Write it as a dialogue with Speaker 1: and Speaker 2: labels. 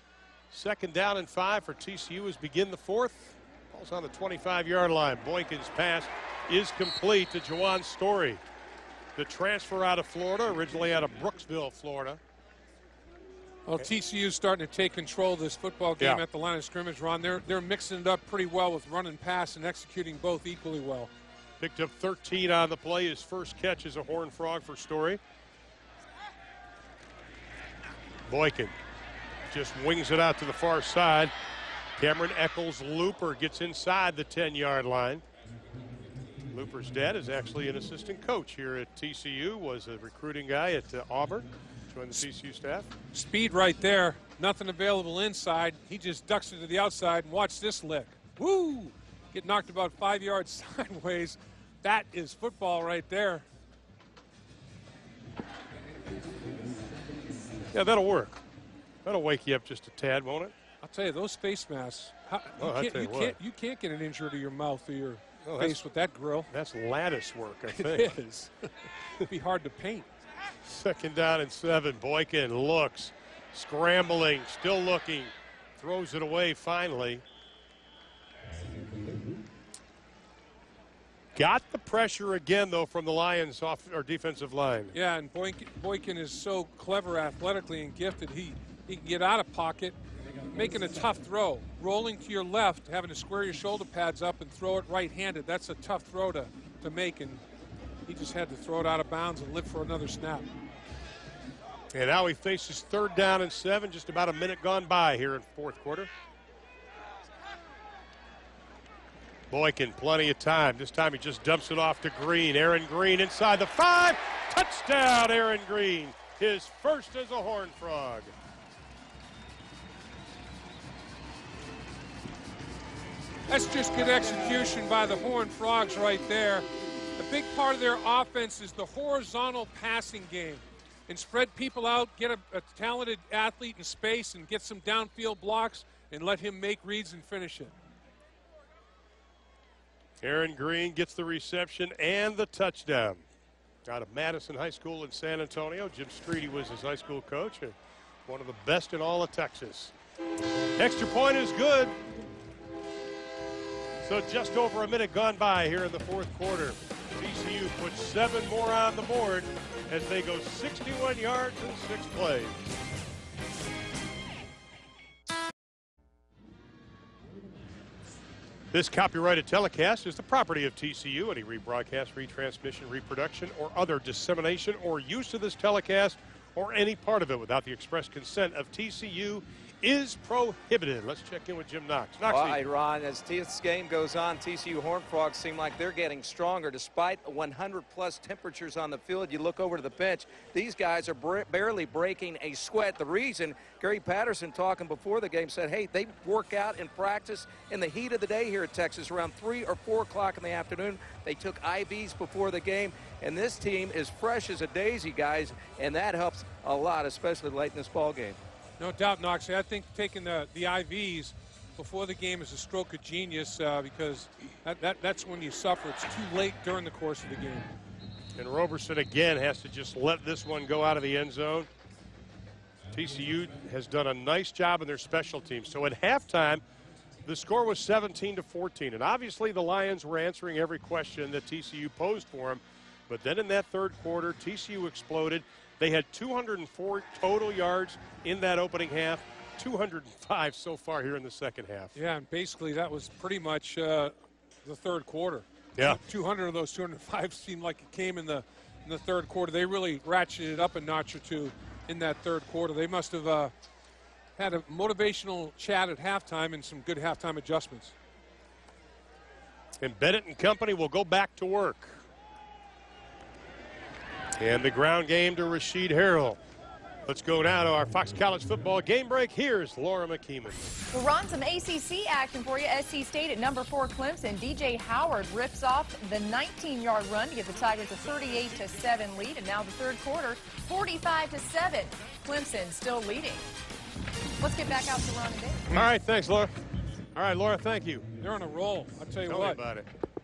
Speaker 1: Second down and five for TCU as begin the fourth. Ball's on the 25-yard line. Boykin's pass is complete to Ja'Juan Story. The transfer out of Florida, originally out of Brooksville, Florida.
Speaker 2: Well, TCU's starting to take control of this football game
Speaker 1: Yeah.
Speaker 2: at the line of scrimmage, Ron. They're, they're mixing it up pretty well with run and pass and executing both equally well.
Speaker 1: Picked up 13 on the play. His first catch is a horn frog for Story. Boykin just wings it out to the far side. Cameron Echols-Luper gets inside the 10 yard line. Luper's dad is actually an assistant coach here at TCU, was a recruiting guy at uh, Auburn, joined the TCU staff.
Speaker 2: Speed right there. Nothing available inside. He just ducks it to the outside and watch this lick. Woo! Get knocked about five yards sideways. That is football right there.
Speaker 1: Yeah, that'll work. That'll wake you up just a tad, won't it?
Speaker 2: I'll tell you, those face masks. How,
Speaker 1: Oh,
Speaker 2: you, can't, you,
Speaker 1: you
Speaker 2: can't, you can't get an injury to your mouth or your
Speaker 1: Oh,
Speaker 2: face with that grill.
Speaker 1: That's lattice work, I think.
Speaker 2: It is. It'd be hard to paint.
Speaker 1: Second down and seven. Boykin looks, scrambling, still looking, throws it away finally. Got the pressure again, though, from the Lions off our defensive line.
Speaker 2: Yeah, and Boykin, Boykin is so clever athletically and gifted. He, he can get out of pocket, making a tough throw, rolling to your left, having to square your shoulder pads up and throw it right-handed. That's a tough throw to, to make, and he just had to throw it out of bounds and live for another snap.
Speaker 1: And now he faces third down and seven, just about a minute gone by here in fourth quarter. Boykin, plenty of time. This time he just dumps it off to Green. Aaron Green inside the five. Touchdown, Aaron Green. His first as a Horn Frog.
Speaker 2: That's just good execution by the Horned Frogs right there. Big part of their offense is the horizontal passing game. And spread people out, get a, a talented athlete in space, and get some downfield blocks, and let him make reads and finish it.
Speaker 1: Aaron Green gets the reception and the touchdown. Out of Madison High School in San Antonio. Jim Streety was his high school coach and one of the best in all of Texas. Extra point is good. So just over a minute gone by here in the fourth quarter. TCU puts seven more on the board as they go 61 yards in six plays. This copyrighted telecast is the property of TCU. Any rebroadcast, retransmission, reproduction, or other dissemination or use of this telecast or any part of it without the express consent of TCU is prohibited. Let's check in with Jim Knox. Knoxy.
Speaker 3: All right, Ron, as this game goes on, TCU Horned Frogs seem like they're getting stronger despite 100 plus temperatures on the field. You look over to the bench, these guys are barely breaking a sweat. The reason Gary Patterson talking before the game said, hey, they work out and practice in the heat of the day here at Texas around 3 or 4 o'clock in the afternoon. They took IVs before the game, and this team is fresh as a daisy, guys, and that helps a lot, especially late in this ball game.
Speaker 2: No doubt, Knox. I think taking the, the IVs before the game is a stroke of genius uh, because that, that, that's when you suffer. It's too late during the course of the game.
Speaker 1: And Roberson again has to just let this one go out of the end zone. TCU has done a nice job in their special teams. So at halftime, the score was 17 to 14. And obviously the Lions were answering every question that TCU posed for them. But then in that third quarter, TCU exploded. They had 204 total yards in that opening half, 205 so far here in the second half.
Speaker 2: Yeah, and basically that was pretty much uh, the third quarter.
Speaker 1: Yeah.
Speaker 2: 200 of those 205 seemed like it came in the in the third quarter. They really ratcheted it up a notch or two in that third quarter. They must have uh, had a motivational chat at halftime and some good halftime adjustments.
Speaker 1: And Bennett and company will go back to work. And the ground game to Rasheed Harrell. Let's go now to our Fox College football game break. Here's Laura McKeeman.
Speaker 4: We'll run some ACC action for you. SC State at number four Clemson. DJ Howard rips off the 19-yard run to give the Tigers a 38 to 7 lead, and now the third quarter, 45 to 7. Clemson still leading. Let's get back out to Ron and Dave.
Speaker 1: All right, thanks, Laura. All right, Laura, thank you.
Speaker 2: They're on a roll. I'll tell you
Speaker 1: Tell me
Speaker 2: what.
Speaker 1: about it.